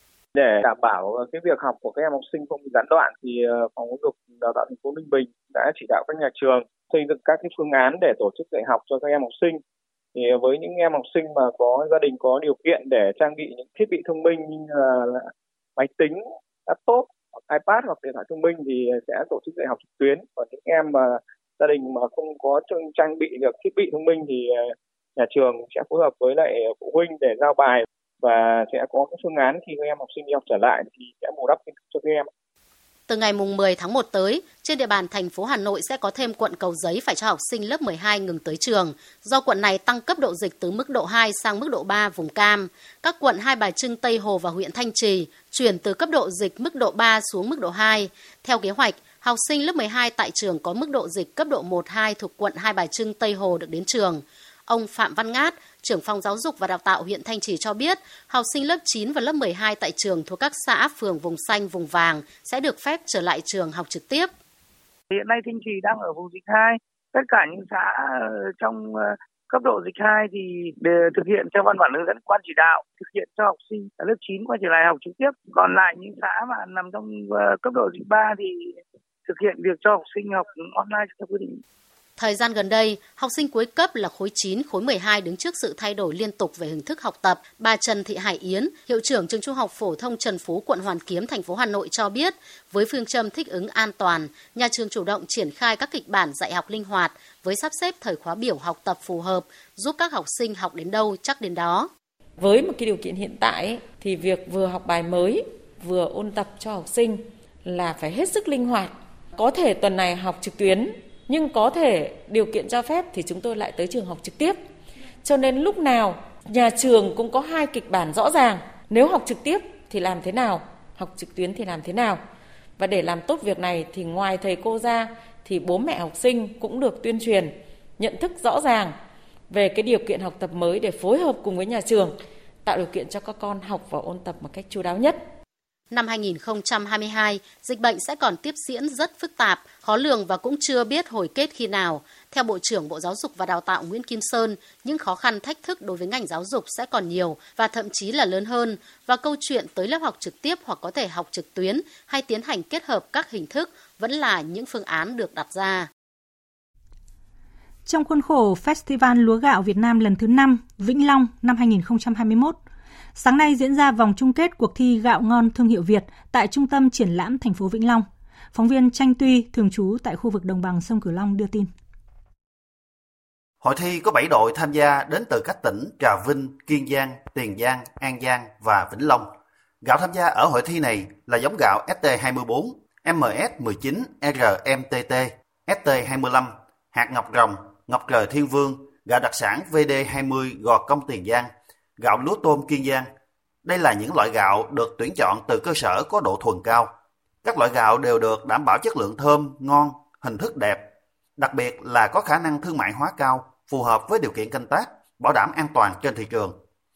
Để đảm bảo ờ, cái việc học của các em học sinh không bị gián đoạn thì ờ, phòng giáo dục đào tạo thành phố Ninh Bình đã chỉ đạo các nhà trường xây dựng các cái phương án để tổ chức dạy học cho các em học sinh. Thì với những em học sinh mà có gia đình có điều kiện để trang bị những thiết bị thông minh như là máy tính, laptop, iPad hoặc điện thoại thông minh thì sẽ tổ chức dạy học trực tuyến. Còn những em mà gia đình mà không có trang bị được thiết bị thông minh thì ờ, nhà trường sẽ phối hợp với lại phụ huynh để giao bài và sẽ có các phương án khi các em học sinh đi học trở lại thì sẽ bù đắp kiến thức cho các em. Từ ngày mùng 10 tháng 1 tới, trên địa bàn thành phố Hà Nội sẽ có thêm quận Cầu Giấy phải cho học sinh lớp 12 ngừng tới trường, do quận này tăng cấp độ dịch từ mức độ 2 sang mức độ 3 vùng cam. Các quận Hai Bà Trưng, Tây Hồ và huyện Thanh Trì chuyển từ cấp độ dịch mức độ 3 xuống mức độ 2. Theo kế hoạch, học sinh lớp 12 tại trường có mức độ dịch cấp độ 1-2 thuộc quận Hai Bà Trưng, Tây Hồ được đến trường. Ông Phạm Văn Ngát, trưởng phòng giáo dục và đào tạo huyện Thanh Trì cho biết, học sinh lớp 9 và lớp 12 tại trường thuộc các xã, phường vùng xanh, vùng vàng sẽ được phép trở lại trường học trực tiếp. Hiện nay Thanh Trì đang ở vùng dịch 2. Tất cả những xã ờ, trong ờ, cấp độ dịch 2 thì để thực hiện theo văn bản hướng dẫn quan chỉ đạo thực hiện cho học sinh ở lớp 9 quay trở lại học trực tiếp. Còn lại những xã mà nằm trong ờ, cấp độ dịch 3 thì thực hiện việc cho học sinh học online theo quy định. Thời gian gần đây, học sinh cuối cấp là khối 9, khối 12 đứng trước sự thay đổi liên tục về hình thức học tập. Bà Trần Thị Hải Yến, hiệu trưởng trường Trung học phổ thông Trần Phú, quận Hoàn Kiếm, thành phố Hà Nội cho biết, với phương châm thích ứng an toàn, nhà trường chủ động triển khai các kịch bản dạy học linh hoạt với sắp xếp thời khóa biểu học tập phù hợp, giúp các học sinh học đến đâu chắc đến đó. Với một cái điều kiện hiện tại thì việc vừa học bài mới, vừa ôn tập cho học sinh là phải hết sức linh hoạt. Có thể tuần này học trực tuyến nhưng có thể điều kiện cho phép thì chúng tôi lại tới trường học trực tiếp. Cho nên lúc nào nhà trường cũng có hai kịch bản rõ ràng. Nếu học trực tiếp thì làm thế nào, học trực tuyến thì làm thế nào. Và để làm tốt việc này thì ngoài thầy cô ra thì bố mẹ học sinh cũng được tuyên truyền, nhận thức rõ ràng về cái điều kiện học tập mới để phối hợp cùng với nhà trường tạo điều kiện cho các con học và ôn tập một cách chú đáo nhất. Năm 2022, dịch bệnh sẽ còn tiếp diễn rất phức tạp, khó lường và cũng chưa biết hồi kết khi nào. Theo Bộ trưởng Bộ Giáo dục và Đào tạo Nguyễn Kim Sơn, những khó khăn thách thức đối với ngành giáo dục sẽ còn nhiều và thậm chí là lớn hơn và câu chuyện tới lớp học trực tiếp hoặc có thể học trực tuyến hay tiến hành kết hợp các hình thức vẫn là những phương án được đặt ra. Trong khuôn khổ Festival Lúa Gạo Việt Nam lần thứ 5, Vĩnh Long năm 2021, Sáng nay diễn ra vòng chung kết cuộc thi gạo ngon thương hiệu Việt tại Trung tâm Triển lãm thành phố Vĩnh Long. Phóng viên Tranh Tuy, thường trú tại khu vực đồng bằng sông Cửu Long đưa tin. Hội thi có 7 đội tham gia đến từ các tỉnh Trà Vinh, Kiên Giang, Tiền Giang, An Giang và Vĩnh Long. Gạo tham gia ở hội thi này là giống gạo ST24, MS19, RMTT, ST25, hạt ngọc rồng, ngọc trời thiên vương, gạo đặc sản VD20 Gò Công Tiền Giang, gạo lúa tôm Kiên Giang. Đây là những loại gạo được tuyển chọn từ cơ sở có độ thuần cao. Các loại gạo đều được đảm bảo chất lượng thơm, ngon, hình thức đẹp, đặc biệt là có khả năng thương mại hóa cao, phù hợp với điều kiện canh tác, bảo đảm an toàn trên thị trường.